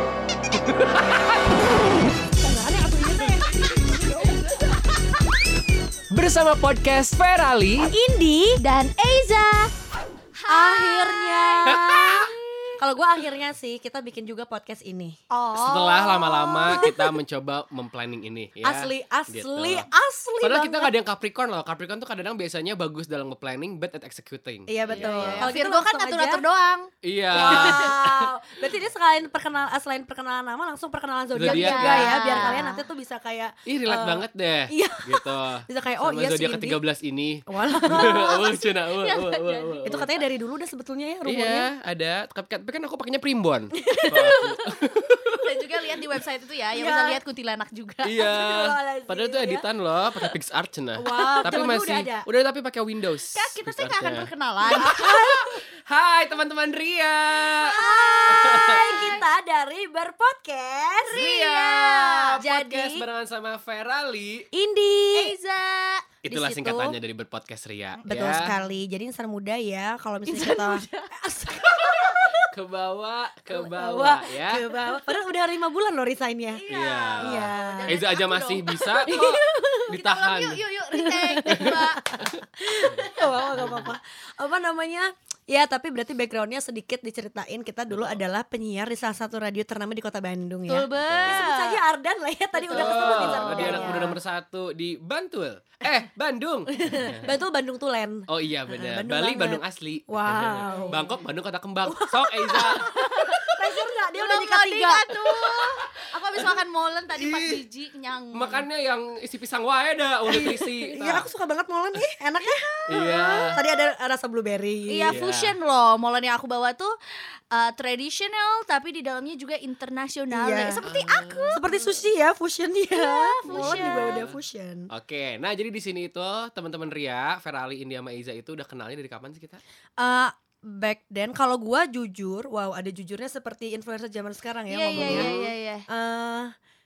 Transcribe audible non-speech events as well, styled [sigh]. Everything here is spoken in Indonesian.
Bersama podcast Ferali. Indi dan Eiza. Akhirnya. Kalau gue akhirnya sih kita bikin juga podcast ini. Oh. Setelah lama-lama kita mencoba memplanning ini ya. Asli, asli, Gitu. asli Padahal kita banget. gak ada yang Capricorn loh. Capricorn tuh kadang biasanya bagus dalam nge-planning but at executing. Iya betul. Iya. Kalau gitu Virgo kan langsung ngatur-ngatur aja. doang. Iya. Wow. Berarti dia selain perkenalan selain perkenalan nama langsung perkenalan zodiak Zodiak juga ya. ya, biar kalian nanti tuh bisa kayak Ih Eh, relate banget deh. iya. Gitu. bisa kayak oh Sama iya zodiak si Indi. ke-13 [laughs] ini. [laughs] Walah. Wah, Cina, wah, wah, wah, wah, wah. Itu katanya dari dulu udah sebetulnya ya rumornya. Iya, ada. Tapi tapi kan aku pakainya [laughs] primbon. Dan juga lihat di website itu ya, yang Iya. bisa lihat kuntilanak juga. Iya. Astagfirullahaladzim, Padahal itu ya. editan loh, pakai PixArt cenah. Wow, zaman tapi dulu masih udah ada. tapi pakai Windows. Kak, kita sih gak akan PixArt-nya. perkenalan. Hai teman-teman Ria. Hai, kita dari Berpodcast Ria. Iya, Podcast Jadi barengan sama Ferali. Indi. Eiza. Di Itulah situ- Mm, singkatannya dari berpodcast Eh, Ria. Betul ya. sekali. Jadi insan muda ya kalau misalnya kita [laughs] [laughs] Ke bawah, ke bawa bawah ya. ke bawah. Padahal udah lima bulan loh resignnya. Iya. Iya. Eza aja Aku masih [laughs] dong. bisa kok Kita ulang ditahan. yuk, yuk, yuk, retake, [laughs] kedua. Iya. Gak apa-apa, gak apa-apa. Apa namanya? Ya tapi berarti backgroundnya sedikit diceritain kita dulu adalah penyiar di salah satu radio ternama di kota Bandung Betul, ya. Bel. Sebut saja Ardan lah ya tadi udah Betul. kesebut insan Radio Oh, anak muda mudanya. nomor satu di Bantul. Eh, [laughs] Bandung. Bantul Bandung Tulen. Oh iya benar. Bandung Bali banget. Bandung asli. Wow. [laughs] Bangkok Bandung kota kembang. Sok Eiza. Pressure gak? Dia udah Belum nikah tiga. loading, atuh. Aku habis makan molen tadi 4 biji, nyang. Makannya yang isi pisang wae dah udah berisi. Ya aku suka banget molen ih, enak ya. Iya. Tadi ada rasa blueberry. Iya Iya. fusion loh, molen yang aku bawa tuh uh, traditional tapi di dalamnya juga internasional. ya Iya. Seperti aku. Iya, Seperti sushi ya, fusion ya. Molen fusion. juga udah fusion. Oke, nah jadi di sini itu teman-teman Ria, Ferali, India, sama Eiza itu udah kenalnya dari kapan sih kita? Eh, back then kalau gua jujur, wow ada jujurnya seperti influencer zaman sekarang ya Iya, iya, ngomongnya. iya, iya, iya. Eh,